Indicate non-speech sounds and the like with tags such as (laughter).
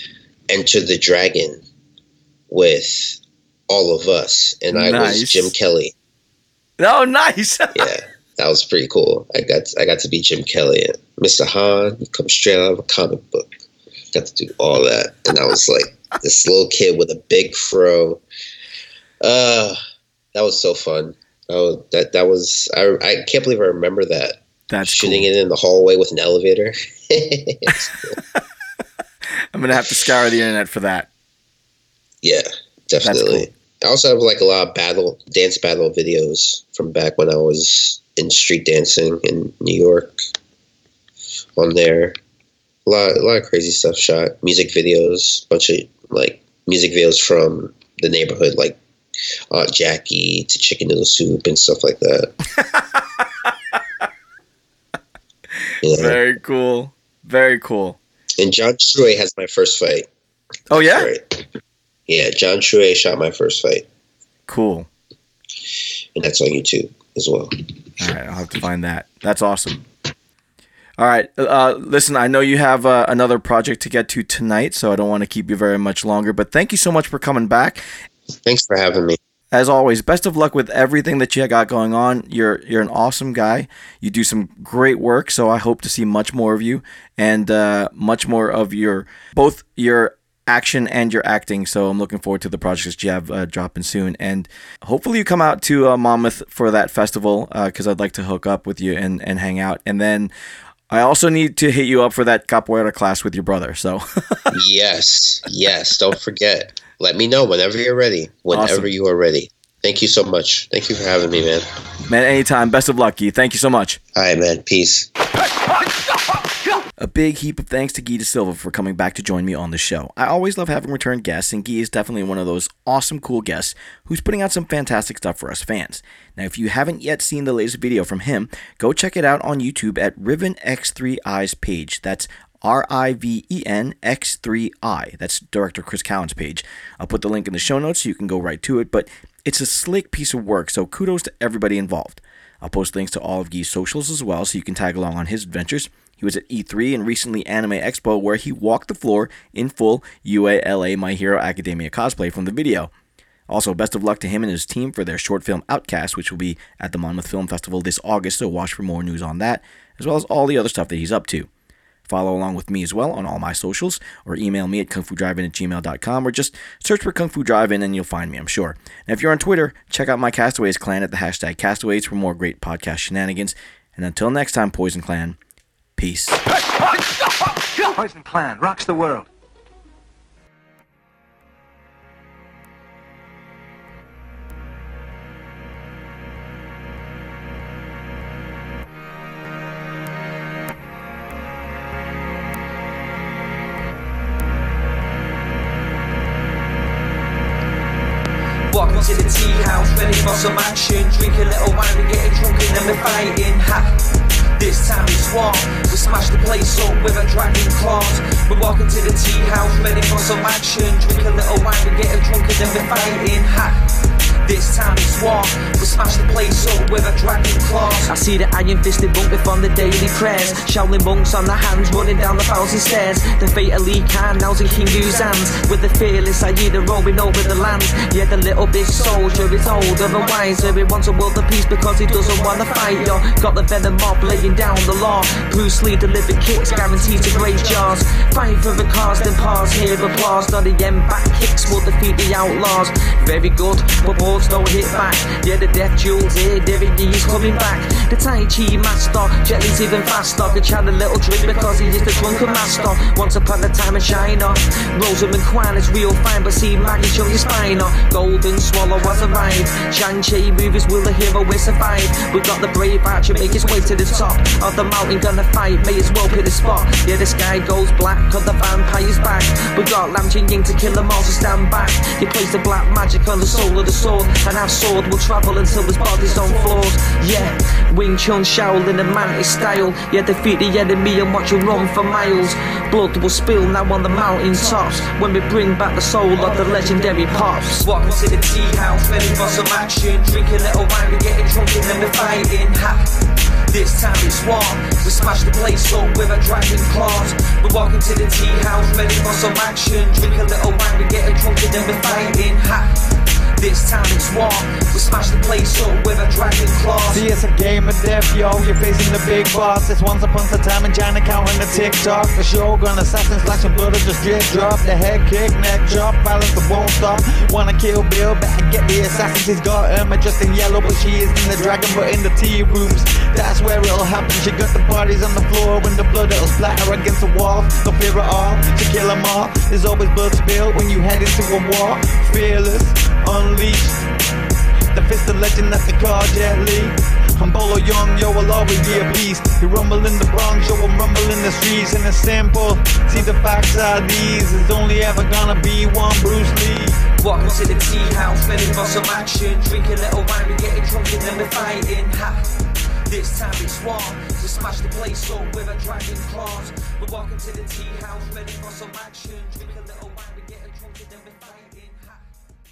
Enter the Dragon with all of us, and I Nice. was Jim Kelly. Oh, nice. (laughs) Yeah, that was pretty cool. I got I got to be Jim Kelly and Mr. Han. You come straight out of a comic book. Got to do all that, and I was like (laughs) this little kid with a big fro. Uh, that was so fun. Oh, that that was I I can't believe I remember that That's shooting cool. it in the hallway with an elevator. (laughs) I'm gonna have to scour the internet for that. yeah, definitely. I also have like a lot of battle dance battle videos from back when I was in street dancing in New York. On there, a lot, a lot of crazy stuff shot. Music videos, bunch of like music videos from the neighborhood, like Aunt Jackie to Chicken Noodle Soup and stuff like that. (laughs) Know? Very cool. Very cool. And John Truey has my first fight. Oh yeah. Right. Yeah, John Truey shot my first fight, Cool. and that's on YouTube as well. All right, I'll have to find that. That's awesome. All right, uh, listen. I know you have uh, another project to get to tonight, so I don't want to keep you very much longer. But thank you so much for coming back. Thanks for having me. As always, best of luck with everything that you got going on. You're you're an awesome guy. You do some great work, so I hope to see much more of you and uh, much more of your both your action and your acting. So I'm looking forward to the projects you have uh, dropping soon, and hopefully you come out to uh, Monmouth for that festival because I'd like to hook up with you and and hang out. And then I also need to hit you up for that capoeira class with your brother. So (laughs) yes, yes. Don't forget. Let me know whenever you're ready. Whenever Awesome. you are ready. Thank you so much. Thank you for having me, man. man, anytime. Best of luck, Guy. Thank you so much. All right, man. Peace. A big heap of thanks to Guy Da Silva for coming back to join me on the show. I always love having returned guests, and Guy is definitely one of those awesome, cool guests who's putting out some fantastic stuff for us fans. Now, if you haven't yet seen the latest video from him, go check it out on YouTube at Riven X3I's page. That's R I V E N X 3I. That's director Chris Cowan's page. I'll put the link in the show notes so you can go right to it, but it's a slick piece of work, so kudos to everybody involved. I'll post links to all of Guy's socials as well so you can tag along on his adventures. He was at E3 and recently Anime Expo where he walked the floor in full UALA My Hero Academia cosplay from the video. Also, best of luck to him and his team for their short film Outcast, which will be at the Monmouth Film Festival this August, so watch for more news on that, as well as all the other stuff that he's up to. Follow along with me as well on all my socials, or email me at kungfudrivein at gmail.com, or just search for Kung Fu Drive-In and you'll find me, I'm sure. And if you're on Twitter, check out my Castaways clan at the hashtag Castaways for more great podcast shenanigans. And until next time, Poison Clan, peace. Poison Clan rocks the world. Walking to the tea house, ready for some action. Drink a little wine, we getting drunk and then we're fighting. Ha! This time it's war. We smash the place up with a dragon claws. We're walking to the tea house, ready for some action. Drink a little wine, we getting drunk and then we're fighting. Ha! This time it's war. We smash the place up with a dragon claws. I see the iron fisted monk from the daily prayers. Shaolin monks on the hands running down the thousand stairs. The fatally Khan now's in King Yu's hands. With the fearless Aida rolling over the land. Yeah, the little big soldier is old, otherwise. He wants a world of peace because he doesn't want to fight. Yo, got the venom mob laying down the law. Bruce Lee delivered kicks, guaranteed to break jaws. Fight for the cause, then pause, hear applause. Not the end back kicks will defeat the outlaws. Very good, but swords don't hit back. Yeah, the death jewels here, Derek Lee's coming back. The Tai Chi master, Jet Li's even faster. Could chant a little drink because he is the drunken master. Once upon a time in China, Rosamund Kwan is real fine, but see Maggie Cheung is finer. Golden Swallow has arrived. Shang-Chi movies, will the hero will survive? We got the brave archer make his way to the top of the mountain, gonna fight, may as well pick the spot. Yeah, the sky goes black, cause the vampire's back. We got Lam Ching Ying to kill them all, so stand back. He plays the black magic on the soul of the sword, and our sword will travel until his body's on floors. Yeah, Wing Chun Shaolin and Mantis style. Yeah, defeat the enemy and watch him run for miles. Blood will spill now on the mountain tops when we bring back the soul of the legendary pops. Welcome to the tea house, ready for some action. Drink a little wine, we're getting drunk and then we're fighting. Ha. This time it's war. We smash the place up with a dragon claws. We're walking to the tea house, ready for some action. Drink a little wine, we're getting drunk and then we're fighting. Ha. This time it's war. We smash the place up with a dragon claw. See, it's a game of death, yo. You're facing the big boss. It's once upon a time in China counting the tick tock. The shogun assassins slashing blood or just drip drop. The head kick, neck chop, violence that won't stop. Wanna kill Bill, better get the assassins. He's got Irma just in yellow, but she is in the dragon, but in the tea rooms. That's where it'll happen. She got the bodies on the floor when the blood it'll splatter against the wall. No fear at all to kill them all. There's always blood spilled when you head into a war. Fearless, The fist of legend that's the call Jet Li. I'm Bolo Yeung, yo, will always be a beast. You rumble in the Bronx, yo, I'm rumble in the streets, and it's simple. See, the facts are these. There's only ever gonna be one Bruce Lee. Welcome to the tea house, ready for some action. Drink a little wine, we're getting drunk and then we're fighting. Ha. This time it's war. We smash the place up with a dragon claws. We're walking to the tea house, ready for some action. Drink a little